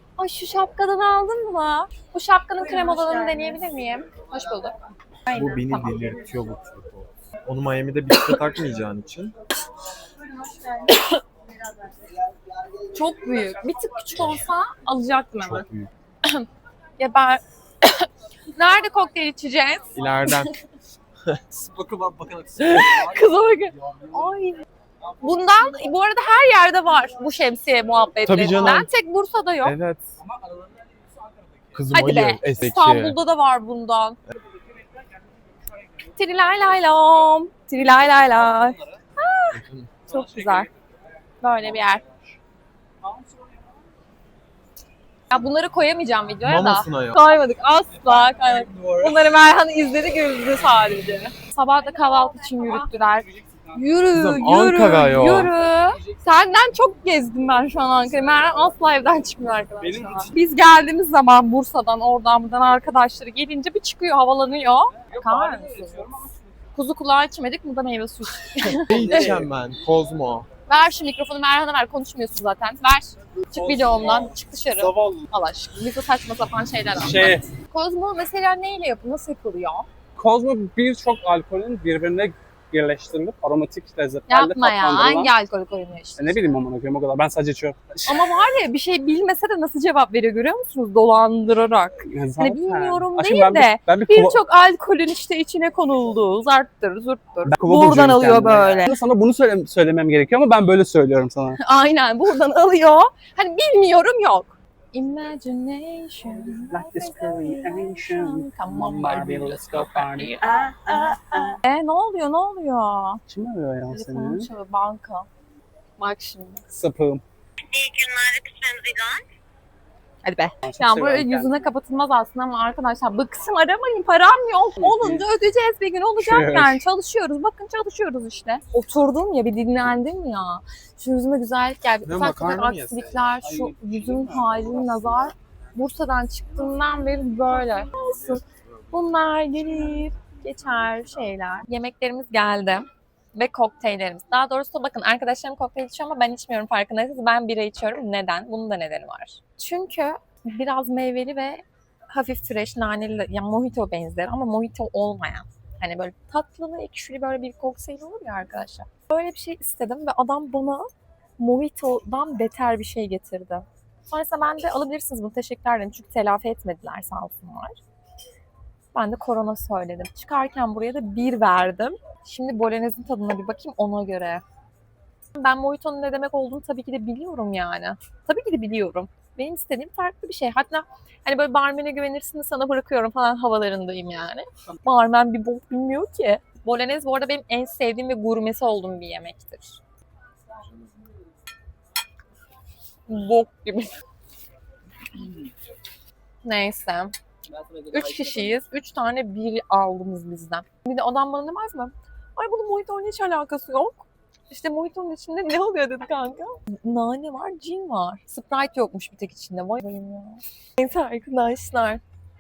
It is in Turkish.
Ay şu şapkadan aldın mı? Bu şapkanın krem olanını deneyebilir miyim? Hoş bulduk. Aynen, Bu beni tamam. delirtiyor bu tripod. Onu Miami'de bir şey takmayacağın için. Çok büyük. Bir tık küçük olsa alacaktım hemen. Çok büyük. Ya ben... Nerede kokteyl içeceğiz? İleriden. Bakın bakın. Kıza bakın. Ay. Bundan bu arada her yerde var bu şemsiye muhabbetlerinden. canım. Tek Bursa'da yok. evet. Kızım Hadi hayır. be. Eski. İstanbul'da da var bundan. Trilay lay lam. Trilay lay lay. Çok güzel. Böyle bir yer. Ya bunları koyamayacağım videoya da. Mamasına yok. Koymadık asla koymadık. Bunları Merhan izledi güldü sadece. Sabah da kahvaltı için yürüttüler. Yürü, Kızım, yürü, Ankara ya. yürü. Senden çok gezdim ben şu an Ankara'yı. Merhan asla evden çıkmıyor arkadaşlar. Benim için- Biz geldiğimiz zaman Bursa'dan, oradan buradan arkadaşları gelince bir çıkıyor, havalanıyor. Mısınız? Kuzu kulağı içmedik, burada meyve suyu. Ne içeceğim ben? Kozmo. Ver şu mikrofonu Merhan'a ver, konuşmuyorsun zaten. Ver. Çık videomdan, çık dışarı. Zavallı. Allah aşkına. Bize saçma sapan şeyler anlat. Şey, Kozmo mesela neyle yapılıyor? Nasıl yapılıyor? Kozmo birçok alkolün birbirine birleştirilip aromatik lezzetlerle Yapma ya. tatlandırılan. Hangi alkolik oyunu işte? E, Ne bileyim amına koyayım o kadar. Ben sadece içiyorum. Ama var ya bir şey bilmese de nasıl cevap veriyor görüyor musunuz? Dolandırarak. Yani zaten. bilmiyorum Aşkım değil ben bir- de ben bir Birçok alkolün işte içine konulduğu zarttır, zurttur. ben Buradan alıyor kendime. böyle. Ben Sana bunu söyle- söylemem gerekiyor ama ben böyle söylüyorum sana. Aynen buradan alıyor. Hani bilmiyorum yok. Imagination. Like this creation. Come on Barbie, let's go party. E ne oluyor ne oluyor? Kim arıyor ya Telefonum seni? çalıyor banka. Bak şimdi. Sapığım. İyi günler lütfen Zilan. Hadi be. Ben Yani kendimi. yüzüne kapatılmaz aslında ama arkadaşlar bıksın aramayın param yok. Olunca ödeyeceğiz bir gün olacak yani çalışıyoruz. Bakın çalışıyoruz işte. Oturdum ya bir dinlendim ya. Şu yüzüme güzellik geldi. Ne, Ufak tefek aksilikler, şu Ay. yüzümün halini nazar. Bursa'dan çıktığımdan beri böyle. Olsun. Bunlar gelir, geçer şeyler. Yemeklerimiz geldi. Ve kokteyllerimiz. Daha doğrusu bakın arkadaşlarım kokteyl içiyor ama ben içmiyorum farkındaysanız. Ben bira içiyorum. Neden? Bunun da nedeni var. Çünkü biraz meyveli ve hafif fresh, naneli, yani mojito benzer ama mojito olmayan. Hani böyle tatlı ve ekşili böyle bir kokteyl olur ya arkadaşlar. Böyle bir şey istedim ve adam bana mojito'dan beter bir şey getirdi. Sonrasında ben de alabilirsiniz bunu teşekkür ederim çünkü telafi etmediler sağ olsunlar. Ben de korona söyledim. Çıkarken buraya da bir verdim. Şimdi Bolognese tadına bir bakayım ona göre. Ben mojito'nun ne demek olduğunu tabii ki de biliyorum yani. Tabii ki de biliyorum. Benim istediğim farklı bir şey. Hatta hani böyle barmene güvenirsin sana bırakıyorum falan havalarındayım yani. Barmen bir bok bilmiyor ki. Bolognese bu arada benim en sevdiğim ve gurmesi olduğum bir yemektir. Bok gibi. Neyse. Üç kişiyiz. Üç tane bir aldınız bizden. Bir de adam bana demez mi? Ay bunun mojito'nun hiç alakası yok. İşte mojito'nun içinde ne oluyor dedi kanka. Nane var, cin var. Sprite yokmuş bir tek içinde. Vay benim ya. Neyse arkadaşlar.